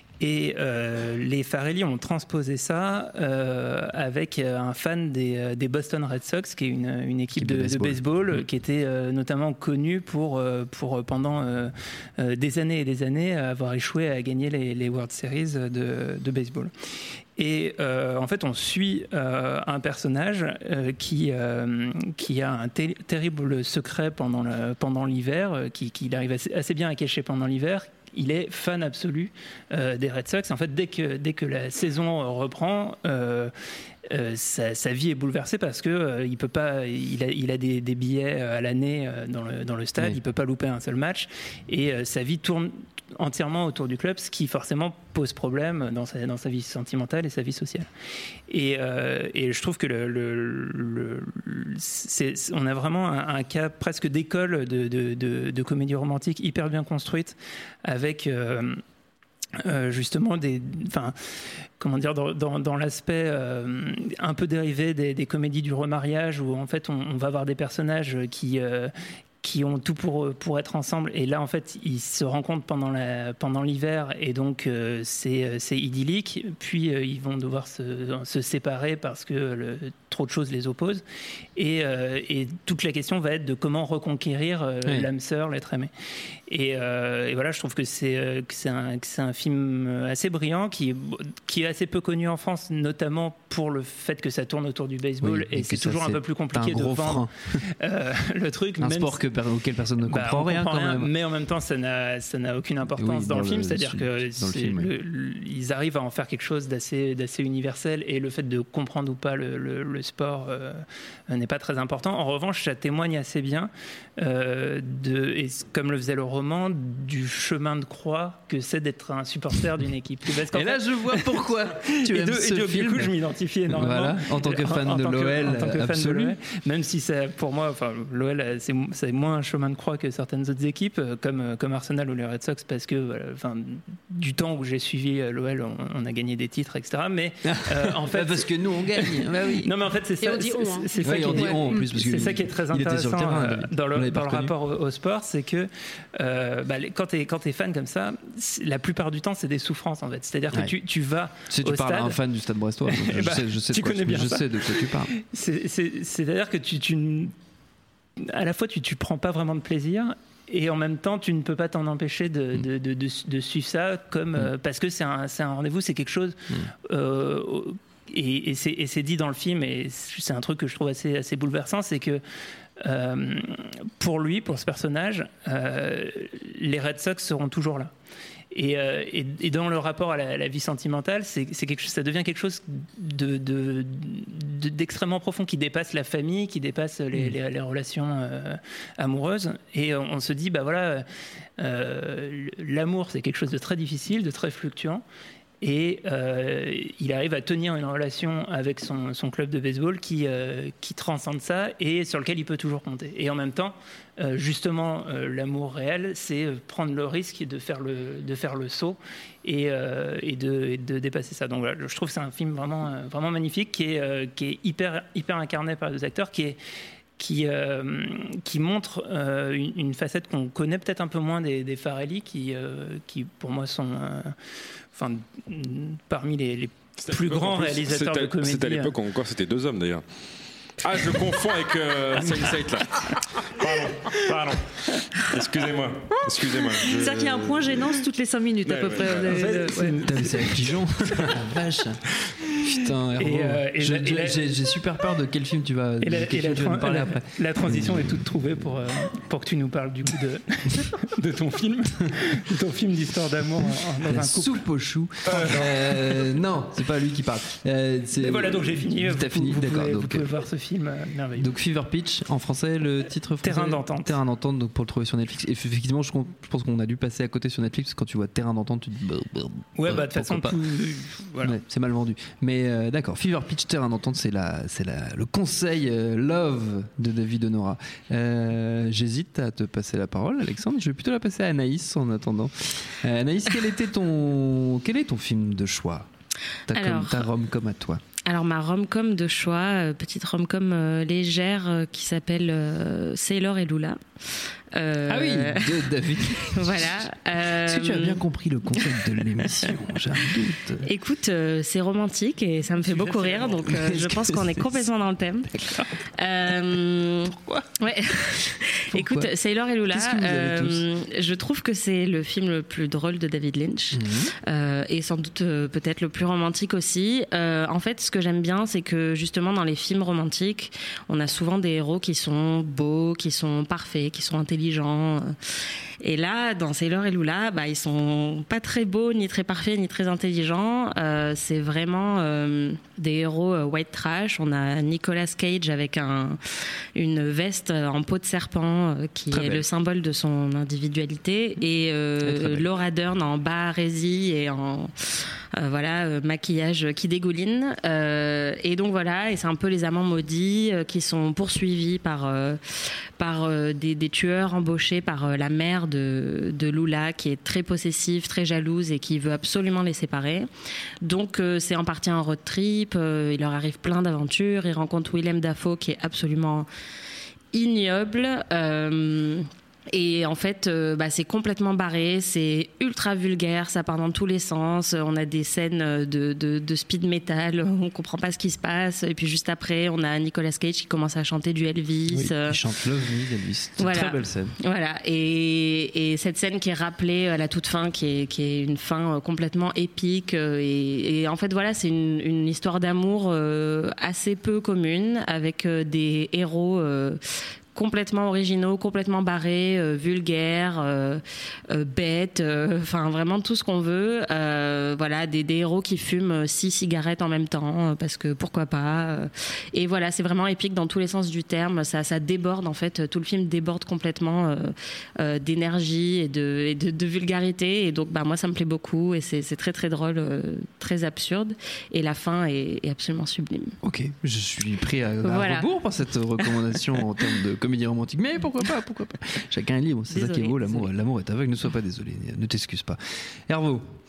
Et euh, les Farelli ont transposé ça euh, avec un fan des, des Boston Red Sox, qui est une, une équipe Équipe de de, de baseball. Mm. qui était euh, notamment connue pour, pour pendant des années et des années avoir échoué à gagner les, les World Series de, de baseball. Et euh, en fait, on suit euh, un personnage euh, qui, qui a un ter- terrible secret pendant le- pendant l'hiver, euh, qui, qu'il arrive assez, bien à cacher pendant l'hiver. Il est fan absolu des Red Sox. En fait, dès que, dès que la saison reprend, euh, sa, sa vie est bouleversée parce que euh, il peut pas, il a, il a des, des billets euh, à l'année dans le, dans le stade, Oui. il peut pas louper un seul match et euh, sa vie tourne entièrement autour du club, ce qui forcément pose problème dans sa, dans sa vie sentimentale et sa vie sociale. Et, et je trouve que le, le- le- on a vraiment un, un cas presque d'école de, de, de- de comédie romantique hyper bien construite avec. Euh, justement des enfin comment dire dans, dans, dans l'aspect euh, un peu dérivé des, des comédies du remariage où en fait on, on va avoir des personnages qui euh, qui ont tout pour, pour être ensemble. Et là en fait ils se rencontrent pendant la pendant l'hiver et donc c'est c'est idyllique. Puis ils vont devoir se, se séparer parce que le- trop de choses les opposent. Et, et toute la question va être de comment reconquérir Oui. l'âme sœur l'être aimé et, euh, et voilà je trouve que c'est euh, c'est un, film assez brillant qui est, qui est assez peu connu en France notamment pour le fait que ça tourne autour du baseball Oui, et et que c'est ça, toujours un peu plus compliqué de vendre euh, le truc Un même sport que, auquel personne ne bah, comprend rien comprend quand même. mais en même temps, ça n'a, aucune importance Oui, dans, dans le film. C'est-à-dire que dans le c'est film, oui. le- le- ils arrivent à en faire quelque chose d'assez, universel et le fait de comprendre ou pas le, le- le sport euh, n'est pas très important. En revanche, ça témoigne assez bien de, et c- comme le faisait le roman, du chemin de croix que c'est d'être un supporter d'une équipe. Parce Et là, fait- je vois pourquoi tu et aimes de- et ce du- du film. coup, je m'identifie énormément. Voilà, en tant que fan en tant que fan de l'OL, même si c'est pour moi, enfin, l'OL, c'est moins un chemin de croix que certaines autres équipes, euh, comme, euh, comme Arsenal ou les Red Sox, parce que, voilà, enfin, du temps où j'ai suivi euh, l'OL, on, on a gagné des titres, etc. Mais euh, en fait, Bah, parce que nous on gagne. Bah oui. non, mais en fait, c'est Et ça. on dit c'est- on. C'est ça Oui, qui est- en ça qui très intéressant euh, dans le, rapport au, au sport, c'est que euh, bah, quand tu es, fan comme ça, la plupart du temps, c'est des souffrances en fait. C'est-à-dire que Ouais. tu, tu vas Si tu au parles à un fan du Stade Brestois, je, bah, sais, je sais tu de quoi connais bien je ça. sais de quoi tu parles. C'est- c'est- C'est-à-dire que tu, tu à la fois tu, tu prends pas vraiment de plaisir et en même temps tu ne peux pas t'en empêcher de, Mm. de, de- de- de suivre ça comme euh, parce que c'est un, rendez-vous, c'est quelque chose. Mm. euh, et et c'est et c'est dit dans le film et c'est un truc que je trouve assez, assez bouleversant, c'est que euh, pour lui, pour ce personnage, euh, les Red Sox seront toujours là. Et, euh, et- et dans le rapport à la, à la vie sentimentale, c'est c'est quelque chose, ça devient quelque chose de- de- de- d'extrêmement profond qui dépasse la famille, qui dépasse les, les- les relations amoureuses. Et on, on se dit, bah voilà, l'amour c'est quelque chose de très difficile, de très fluctuant. Et euh, il arrive à tenir une relation avec son, club de baseball qui, euh, qui transcende ça et sur lequel il peut toujours compter. Et en même temps, euh, justement, l'amour réel, c'est prendre le risque de faire le, de faire le saut et, et, de, de dépasser ça. Donc voilà, je trouve que c'est un film vraiment, vraiment magnifique qui est, qui est hyper, hyper incarné par les acteurs, qui est qui, euh, qui montre euh, une, une facette qu'on connaît peut-être un peu moins des, des Farelli, qui, euh, qui pour moi sont euh, enfin, parmi les, les plus grands plus, réalisateurs de comédie. C'était à l'époque encore c'était deux hommes d'ailleurs. Ah, je le confonds avec euh, Sunset là. Pardon, pardon. Excusez-moi, excusez-moi. Je- C'est-à-dire qu'il y a un point gênance toutes les 5 minutes à peu ouais, près. ouais. c'est ouais. une- T'as vu ça avec Pigeon Vache. Putain, Et, euh, et j'ai super peur de quel film tu vas, Et la, et tu vas parler la- après. la transition est toute trouvée pour, euh, pour que tu nous parles du coup de, de ton film, de ton film d'histoire d'amour dans La un couple. soupe au chou. Euh, non, c'est pas lui qui parle. Voilà, donc j'ai fini. T'as fini, d'accord. Vous pouvez voir ce film merveilleux. donc Fever Pitch, en français, le titre français Terrain d'entente. Terrain d'entente, donc pour le trouver sur Netflix. Et effectivement, je, pense qu'on a dû passer à côté sur Netflix, quand tu vois Terrain d'entente, tu te dis... bah, bah, ouais, bah, bah de toute façon. Ouais, c'est mal vendu. Mais euh, d'accord, Fever Pitch, Terrain d'entente, c'est la, c'est la, le conseil euh, love de David Honora. Euh, J'hésite à te passer la parole, Alexandre. Je vais plutôt la passer à Anaïs en attendant. Anaïs, quel était ton, quel est ton film de choix? Ta, Alors- ta rom comme à toi. Alors ma rom-com de choix, petite rom-com légère qui s'appelle Sailor et Lula. Euh, Ah oui, de David. voilà. Est-ce que tu as euh, bien compris le concept de l'émission? J'ai un doute. Écoute, euh, c'est romantique et ça me fait beaucoup rire, donc euh, je pense qu'on est complètement dans le thème. Euh, ouais. Écoute, Sailor et Lula, euh, je trouve que c'est le film le plus drôle de David Lynch Mhm. euh, et sans doute euh, peut-être le plus romantique aussi. Euh, en fait, ce que j'aime bien, c'est que justement dans les films romantiques, on a souvent des héros qui sont beaux, qui sont parfaits, qui sont intelligents. Et là, dans Sailor et Lula, bah, ils sont pas très beaux, ni très parfaits, ni très intelligents. Euh, c'est vraiment euh, des héros euh, white trash. On a Nicolas Cage avec un, une veste en peau de serpent qui Très est belle. le symbole de son individualité. Et euh. Laura Dern en barésie et en voilà euh, maquillage qui dégouline. Euh, et donc voilà, et c'est un peu les amants maudits euh, qui sont poursuivis par euh, par euh, des, tueurs embauchés par euh, la mère de, de Lula qui est très possessive, très jalouse et qui veut absolument les séparer. Donc euh, c'est en partie un road trip, euh, il leur arrive plein d'aventures, ils rencontrent Willem Dafoe qui est absolument ignoble. euh, et en fait, euh, bah, c'est complètement barré, c'est ultra vulgaire, ça part dans tous les sens. On a des scènes euh, de, de, de speed metal, on comprend pas ce qui se passe. Et puis juste après, on a Nicolas Cage qui commence à chanter du Elvis. Oui, euh, il chante Love Me d'Elvis. C'est une Voilà. très belle scène. voilà, et, et cette scène qui est rappelée à la toute fin, qui est, qui est une fin euh, complètement épique. euh, Et, et en fait, voilà, c'est une, une histoire d'amour euh, assez peu commune, avec euh, des héros euh, complètement originaux, complètement barrés, euh, vulgaires, euh, euh, bêtes, enfin vraiment tout ce qu'on veut. Voilà, des, des héros qui fument six cigarettes en même temps, parce que pourquoi pas. Et voilà, c'est vraiment épique dans tous les sens du terme. Ça, ça déborde en fait, tout le film déborde complètement d'énergie et, de, et de, de vulgarité. Et donc, bah moi, ça me plaît beaucoup et c'est très très drôle, très absurde. Et la fin est, est absolument sublime. Ok, je suis pris à, à Voilà. rebours par cette recommandation en termes de comédie romantique. Mais pourquoi pas, pourquoi pas. Chacun est libre, c'est ça qui est beau, l'amour, est aveugle, ne sois pas désolé, ne t'excuse pas. Hervo,